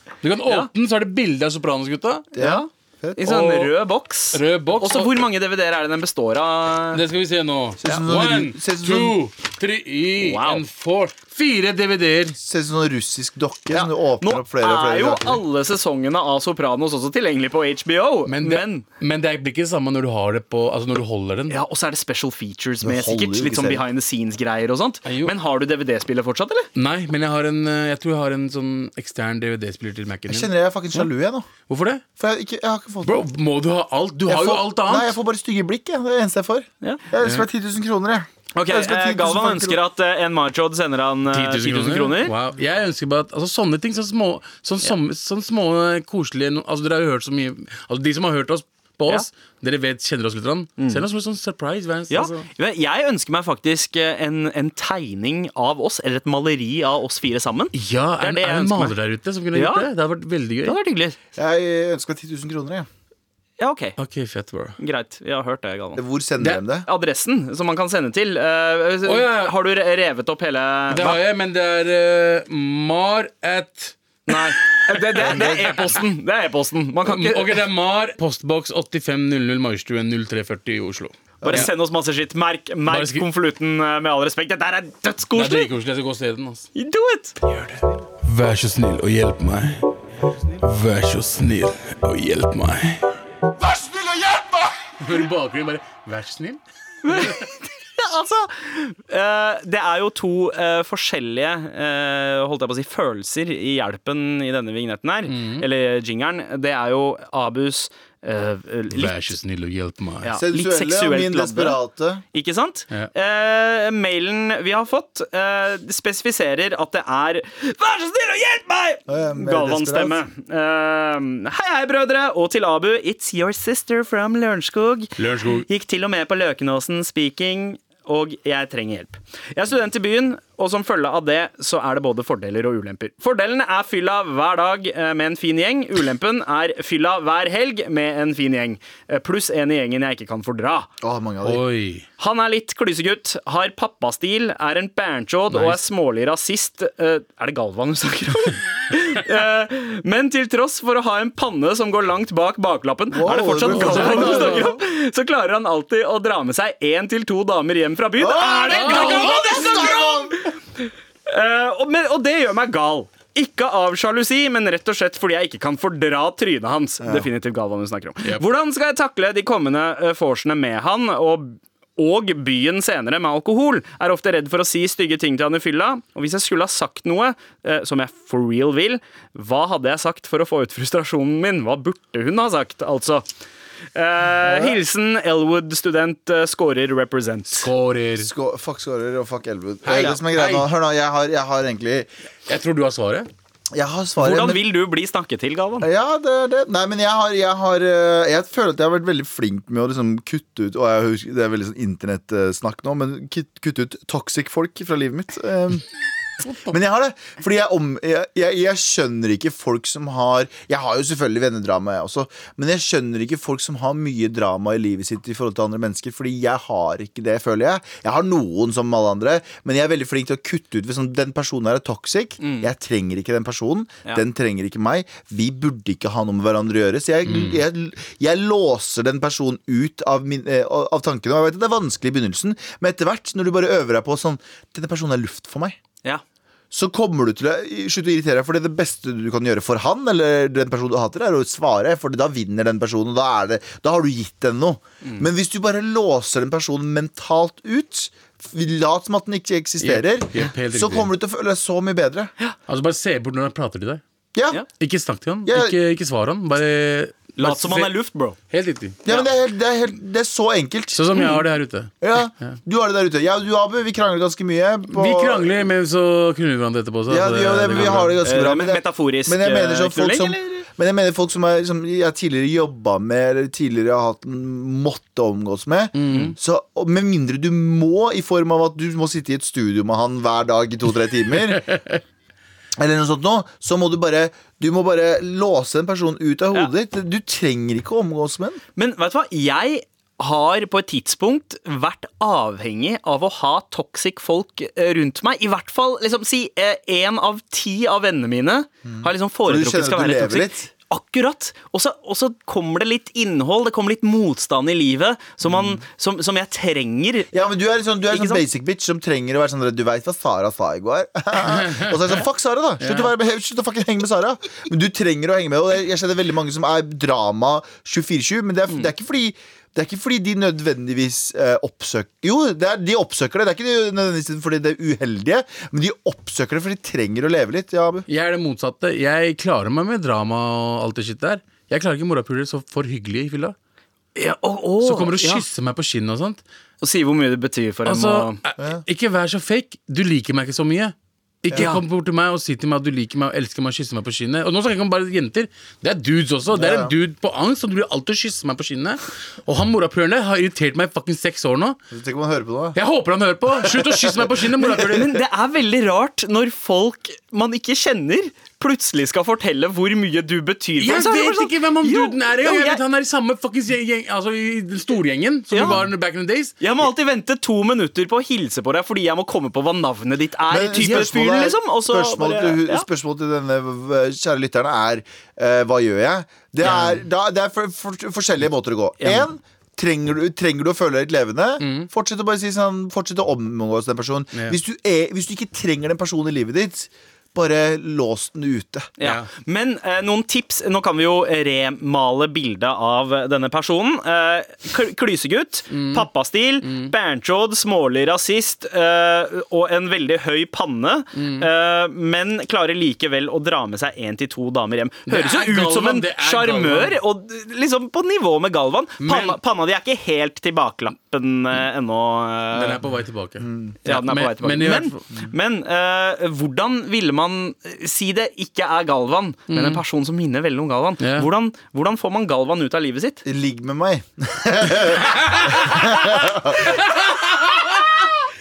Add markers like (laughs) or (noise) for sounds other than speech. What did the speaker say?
Du kan åpne den, så er det bilde av Sopranos-gutta. Ja. I sånn Og- rød boks. Rød boks, Og så og- hvor mange DVD-er er det den består av? Det skal vi se nå. ut som noen One, ru- ser ut som two, three Wow. and four. Fire DVD-er. Ser ut som en sånn russisk dokke som du Nå åpner opp flere er og flere jo ganger. alle sesongene av Sopranos også tilgjengelig på HBO. Men det, men. det blir ikke det samme når du har det på Altså når du holder den. ja, Og så er det special features med holder sikkert jo litt ikke sånn serien. behind the scenes-greier og sånt. Ja, jo. Men har du DVD-spillet fortsatt, eller? Nei, men jeg har en eh, Jeg tror jeg har en sånn ekstern DVD-spiller til Mac-en Jeg min. kjenner jeg er fucking sjalu, jeg nå. Hvorfor det? For jeg, har ikke, jeg har ikke fått Bro, må du ha alt? Du har jeg jo får, alt Nei, jeg annet. får bare stygge blikk. Jeg. Det er det eneste jeg får. Ja. Jeg ønsker meg 10 000 kroner, jeg. Ok, Jeg ønsker eh, 10 000 Galvan kroner. ønsker at eh, en Marchod sender han eh, 10 000 kroner. Wow. Jeg ønsker bare at altså, Sånne ting, sånn små, sånn, som- sånn små eh, koselige no- Altså Dere har jo hørt så mye Altså De som har hørt oss på Ja. Mm. oss, dere vet, kjenner oss litt. grann. Send oss en sånn surprise. Vans, Ja, altså. men Jeg ønsker meg faktisk eh, en, en tegning av oss, eller et maleri av oss fire sammen. Det ja er er det det jeg en ønsker maler der ute som kunne Ja. gjort det? Det hadde vært veldig gøy. hadde vært hyggelig. Jeg ønsker meg 10 000 kroner, jeg. Ja, ok, Ok, fett, bro. Greit. Jeg har hørt det, Galvan. Hvor sender de det? Adressen som man kan sende til. eh, ja, ja. Har du re- revet opp hele Det har jeg, men det er eh, mar at (laughs) Nei. Det, det, det er e-posten. Det er e-posten. Man kan ikke Ok, det er mar postboks 8500 Majorstuen 0340 i Oslo. Bare send oss masse skitt. Merk, merk Bare skri- konvolutten eh, med all respekt. Dette her er Det er dødskoselig! dritkoselig. Jeg skal gå altså. og se den. ass. Do it! Vær så snill og hjelp meg. Vær så snill og hjelp meg. Vær så snill og hjelp meg! Hører i bakgrunnen bare Vær så snill. (laughs) Ja, altså eh, Det er jo to eh, forskjellige eh, Holdt jeg på å si følelser i hjelpen i denne vignetten her. Mhm. Eller jingeren. Det er jo Abus eh, litt, Vær så snill og hjelp meg. ja, litt Sensuelle og seksuelt min ladde. desperate. Ikke sant? Ja. Eh, mailen vi har fått, eh, spesifiserer at det er Vær så snill og hjelp ja, meg! mer Galvan-stemme. Eh, hei, hei, brødre. Og til Abu, it's your sister from Lørenskog. Lørenskog. Gikk til og med på Løkenåsen speaking. Og jeg trenger hjelp. Jeg er student i byen, og som følge av det så er det både fordeler og ulemper. Fordelene er fylla hver dag eh, med en fin gjeng. Ulempen er fylla hver helg med en fin gjeng. Eh, Pluss en i gjengen jeg ikke kan fordra. Å, mange av de. Oi. Han er litt klysegutt, har pappastil, er en bernchod og er smålig rasist. Eh, er det Galvan du snakker om? (laughs) Eh, men til tross for å ha en panne som går langt bak baklappen, er det fortsatt det går fortsatt Galvan du Galvan, snakker om, så klarer han alltid å dra med seg én til to damer hjem fra byen. er det Galvan du snakker om?! Eh, og, men, og det gjør meg gal. Ikke av sjalusi, men rett og slett fordi jeg ikke kan fordra trynet hans. Definitivt Galvan du snakker om. Hvordan skal jeg takle de kommende eh, vorsene med han, og, og byen senere med alkohol? Er ofte redd for å si stygge ting til han i fylla. Og hvis jeg skulle ha sagt noe, eh, som jeg for real vil, hva hadde jeg sagt for å få ut frustrasjonen min? Hva burde hun ha sagt, altså? Eh, hilsen Elwood-student eh, scorer represent. Kårer. Skå- Fuck Skårer og fuck Elwood. Hei, Eh, ja. det som er greia nå, Hei. hør nå, jeg har, jeg har egentlig Jeg tror du har svaret. Jeg har svaret. Hvordan men- vil du bli snakket til, Galvan? Ja, det er det. Nei, men jeg har, jeg har eh, Jeg føler at jeg har vært veldig flink med å liksom kutte ut Og jeg husker, det er veldig sånn internettsnakk nå, men kut- kutte ut toxic folk fra livet mitt. Eh, Men jeg har det. Fordi jeg, om, jeg, jeg, jeg skjønner ikke folk som har Jeg har jo selvfølgelig vennedrama, jeg også. Men jeg skjønner ikke folk som har mye drama i livet sitt i forhold til andre mennesker. Fordi jeg har ikke det, føler jeg. Jeg har noen som alle andre, men jeg er veldig flink til å kutte ut hvis sånn, den personen her er toxic. Jeg trenger ikke den personen. Ja. Den trenger ikke meg. Vi burde ikke ha noe med hverandre å gjøre. Så jeg, jeg, jeg låser den personen ut av, min, eh, av tankene. Og jeg vet at det er vanskelig i begynnelsen, men etter hvert, når du bare øver deg på sånn Denne personen er luft for meg Ja. så kommer du til å slutte å irritere deg. For det beste du kan gjøre for han eller den personen du hater, er å svare. For da vinner den personen, og da, er det, da har du gitt den noe. Mm. Men hvis du bare låser den personen mentalt ut, lat som at den ikke eksisterer, Jepp, jepp, helt så riktig. kommer du til å føle deg så mye bedre. Altså Bare se bort når han prater til deg. Ja. Ja. Ja. Ikke snakk til han. Ja. Ikke, ikke svar han. Bare Lat som han er luft, bro. Helt riktig. men det er, helt, det, er helt, det er så enkelt. Sånn som jeg har det her ute. Ja, Du har det der ute. Jeg og du, Abu, vi krangler ganske mye. på- Vi krangler, men så knuller vi hverandre etterpå. Så Ja, det, ja, det, vi har det ganske Eh, bra. men det- metaforisk, men jeg mener eh, sånn folk knulling, som eller? men jeg mener folk som, er, som jeg tidligere jobba med, eller tidligere har hatt måtte omgås med. Mm. Så og Med mindre du må, i form av at du må sitte i et studio med han hver dag i (laughs) to-tre timer, eller noe sånt nå, så må du bare Du må bare låse en person ut av Ja. hodet ditt. Du trenger ikke å omgås med den. Men vet du hva? Jeg har på et tidspunkt vært avhengig av å ha toxic folk eh, rundt meg. I hvert fall liksom si én av ti av vennene mine har liksom Mm. du foretrukket kjenner skal at du være lever toxic. Akkurat. Og så og så kommer det litt innhold, det kommer litt motstand i livet som, Mm. man, som, som jeg trenger. Ja, men Du er en sånn, du er en Ikke sånn sant? basic bitch som trenger å være sånn der, Du veit hva Sara sa i går. (laughs) og så er det sånn, fuck Sara, da! Slutt å, være, med- slutt å fucking henge med Sara. Men du trenger å henge med. Og jeg- jeg kjenner veldig mange som er drama 24-7, men det er, det er ikke fordi det er ikke fordi de nødvendigvis eh, oppsøker Jo, det er, de oppsøker det. Det er ikke nødvendigvis fordi det er uheldige, men de oppsøker det fordi de trenger å leve litt. Ja, Abu. Jeg er det motsatte. Jeg klarer meg med drama og alt det shit der. Jeg klarer ikke morapuler så for hyggelig i fylla. Ja, å, å, Så kommer du og ja. kysser meg på kinnet og sånt. Og si hvor mye det betyr for dem. Altså, og- eh, ikke vær så fake. Du liker meg ikke så mye. Ikke Ja. kom bort til meg og si til meg at du liker meg og elsker meg og kysser meg på kinnet. Og nå snakker jeg ikke om bare jenter. Det er dudes også. Det er en dude på angst som driver alltid og kysser meg på kinnet. Og han morapuleren der har irritert meg i fucking seks år nå. Tenk om han hører på det. da. Jeg håper han hører på! Slutt å kysse meg på kinnet, (laughs) morapuler! Men det er veldig rart når folk man ikke kjenner, plutselig skal fortelle hvor mye du betyr for dem. Jeg Så er det vet bare sånn, ikke hvem han jo, duden er engang. jo, Jeg jeg- vet Han er i samme fuckings gjeng, gjeng- altså i den storgjengen som Ja. vi var back in the days. Jeg må alltid vente to minutter på å hilse på deg fordi jeg må komme på hva navnet ditt er. Men type fyr, er- liksom og så spørsmålet, bare- til, ja. spørsmålet til denne v- kjære lytterne er eh, Hva gjør jeg? Det er, da, det er for, for, forskjellige måter å gå. Ja. Mm. En, Trenger du, trenger du å føle deg litt levende? Fortsett å bare si sånn Fortsett å omgås den personen. Ja. Hvis, du er, hvis du ikke trenger den personen i livet ditt, bare lås den ute. Ja. Men eh, noen tips. Nå kan vi jo remale bildet av eh, denne personen. Eh, kl- klysegutt, Mm. pappastil, banchod, smålig rasist eh, og en veldig høy panne. Mm. Eh, men klarer likevel å dra med seg én til to damer hjem. Det Høres jo er ut som Galvan, en det er sjarmør, Galvan. og d- liksom på nivå med Galvan. Panna, panna di er ikke helt til baklappen eh, ennå. eh, Den er på vei tilbake. Mm. ja, den er på men- vei tilbake. men Men, i hvert fall- Mm. men, eh, hvordan ville man eh, Si det ikke er Galvan, men en person som minner veldig om Galvan. Mm. Ja. Hvordan, hvordan får man Galvan ut av livet sitt? Ligg med meg.